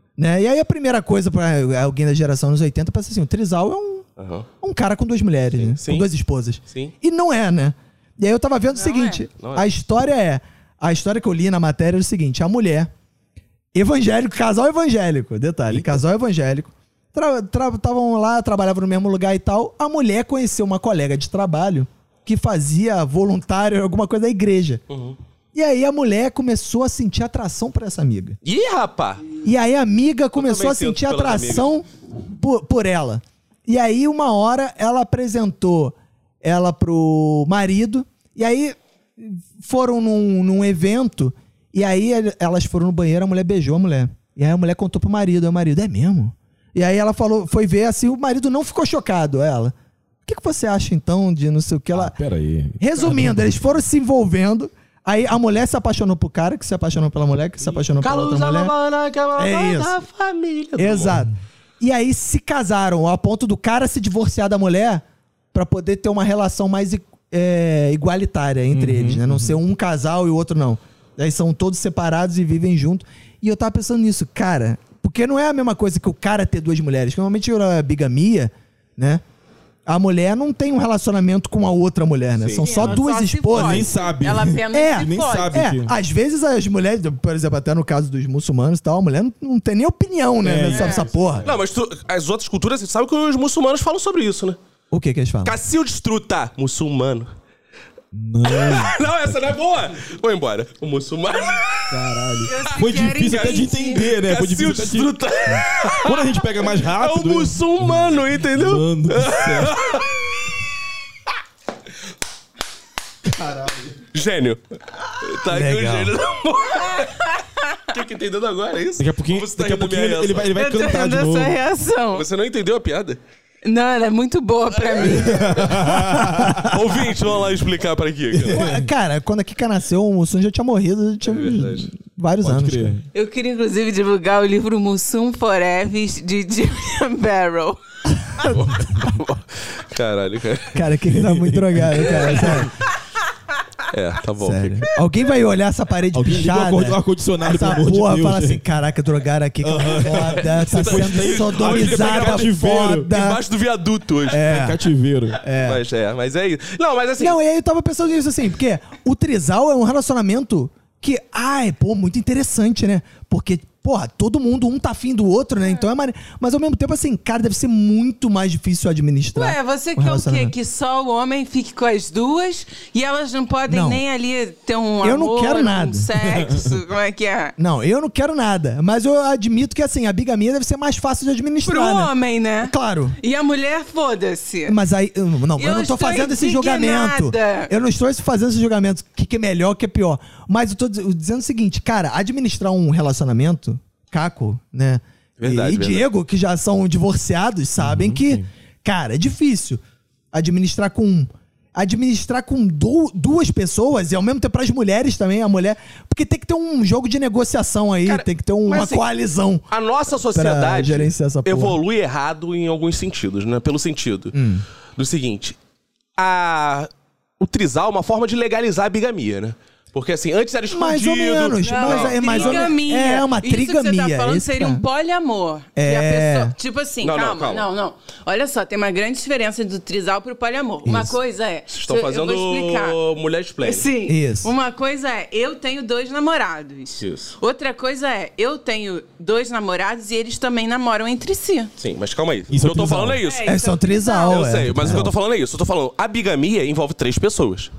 Né? E aí a primeira coisa pra alguém da geração dos 80 pensa assim, o trisal é um, Aham. um cara com duas mulheres, né? sim. com duas esposas. Sim. E não é, né? E aí eu tava vendo o seguinte: é. Não é. a história é. A história que eu li na matéria era o seguinte: a mulher, evangélico, casal evangélico, detalhe, casal evangélico, estavam lá, trabalhavam no mesmo lugar e tal. A mulher conheceu uma colega de trabalho que fazia voluntário em alguma coisa da igreja. Uhum. E aí a mulher começou a sentir atração por essa amiga. Ih, rapá! E aí a amiga começou também a sentir sinto pelas atração por, por ela. E aí, uma hora, ela apresentou ela pro marido. E aí foram num, num evento. E aí el- elas foram no banheiro, a mulher beijou a mulher. E aí a mulher contou pro marido. Aí o marido, é mesmo? E aí ela falou, foi ver assim, o marido não ficou chocado, ela. O que, que você acha então de não sei o que? Ela, Pera aí. Resumindo, eles foram se envolvendo. Aí a mulher se apaixonou pro cara, que se apaixonou pela mulher, que se apaixonou pela outra mulher. que é a É isso. da família. Tá tá Exato. E aí se casaram, a ponto do cara se divorciar da mulher pra poder ter uma relação mais i- é, igualitária entre Uhum, eles, né? Não ser um casal e o outro não. Aí são todos separados e vivem junto. E eu tava pensando nisso, cara, porque não é a mesma coisa que o cara ter duas mulheres. Porque Normalmente a bigamia, né? A mulher não tem um relacionamento com a outra mulher, né? São só Ela duas só se esposas. fode. Nem sabe. Ela apenas É, se nem fode. sabe. É, que- às vezes as mulheres, por exemplo, até no caso dos muçulmanos e tal, a mulher não, não tem nem opinião, né? É, nessa, é. nessa porra. Não, mas tu- as outras culturas, você sabe que os muçulmanos falam sobre isso, né? O que que eles falam? Cacil destruta, muçulmano. Não. essa não é boa. Vou embora. O muçulmano. Eu Foi sequer difícil até de entendi. entender, né? Foi Cacil difícil até de... destruta. Quando a gente pega mais É o rápido... muçulmano, entendeu? Mano do céu. Gênio. Tá aqui o Legal. gênio da O que, que tem dando agora? É isso? Daqui a pouquinho, Como você tá daqui a rindo da pouquinho minha ele, ele vai, ele vai Eu tô cantar vendo de essa novo. reação. Você não entendeu a piada? Não, ela é muito boa pra mim. Ouvinte, vamos lá explicar pra aqui. cara. Ué, Cara, quando a Kika nasceu, o Mussum já tinha morrido, já tinha É verdade. vários Pode anos. crer. cara. Eu queria, inclusive, divulgar o livro Mussum Forever de Julian Barrow. Caralho, cara. Cara, que ele tá muito drogado, cara. Sério. É, tá bom. sério. Alguém vai olhar essa parede Alguém liga o pichada. acor- o ar-condicionado, né? essa pelo amor de porra Deus, fala assim: gente. caraca, drogaram aqui, que foda, tá sendo tem- sodomizada, Alguém pega cativeiro foda. Embaixo do viaduto hoje. "Ah." É. Cativeiro. É. Mas é, mas é isso. Não, mas assim. Não, e aí eu tava pensando nisso assim, porque o trisal é um relacionamento que, ai, pô, muito interessante, né? Porque, porra, todo mundo, um tá afim do outro, né? Então é maneiro. Mas ao mesmo tempo, assim, cara, deve ser muito mais difícil administrar. Ué, você um quer o quê? relacionamento. Que só o homem fique com as duas e elas não podem Não. nem ali ter um Eu não amor, quero nada. um sexo, como é que é? Não, eu não quero nada. Mas eu admito que, assim, a bigamia deve ser mais fácil de administrar. Pro né? homem, né? Claro. E a mulher, foda-se. Mas aí, eu- não, eu, Eu não tô estou fazendo esse indignada. julgamento. Eu não estou fazendo esse julgamento. O que, que é melhor, o que é pior. Mas eu tô diz- dizendo o seguinte, cara, administrar um relacionamento, Caco, né? Verdade, verdade. e Uhum, Diego, que já são divorciados, sabem que, cara, é difícil administrar com um. Administrar com du- duas pessoas e ao mesmo tempo para as mulheres também, a mulher. Porque tem que ter um jogo de negociação aí, Cara, tem que ter uma mas assim, coalizão. A nossa sociedade gerenciar essa porra. evolui errado em alguns sentidos, né? Pelo sentido Hum. do seguinte, a o trisal é uma forma de legalizar a bigamia, né? Porque assim, antes era escondido. Mais ou menos. Mas é mais ou menos- trigamia. é uma Isso que você trigamia, tá falando isso seria que é. um poliamor. E a É. pessoa- tipo assim, Não, não, calma, calma. Não, não. Olha só, tem uma grande diferença do trisal pro poliamor. Uma Isso. coisa é. Vocês estão eu- fazendo Eu vou explicar. mulher explain. Sim. Isso. Uma coisa é, eu tenho dois namorados. Isso. Outra coisa é, eu tenho dois namorados e eles também namoram entre si. Sim, mas calma aí. o que eu Isso é tô trisal. falando é isso. É, É, são trisal. eu é, sei, mas o que eu trisal. tô falando é isso. Eu tô falando, a bigamia envolve três pessoas.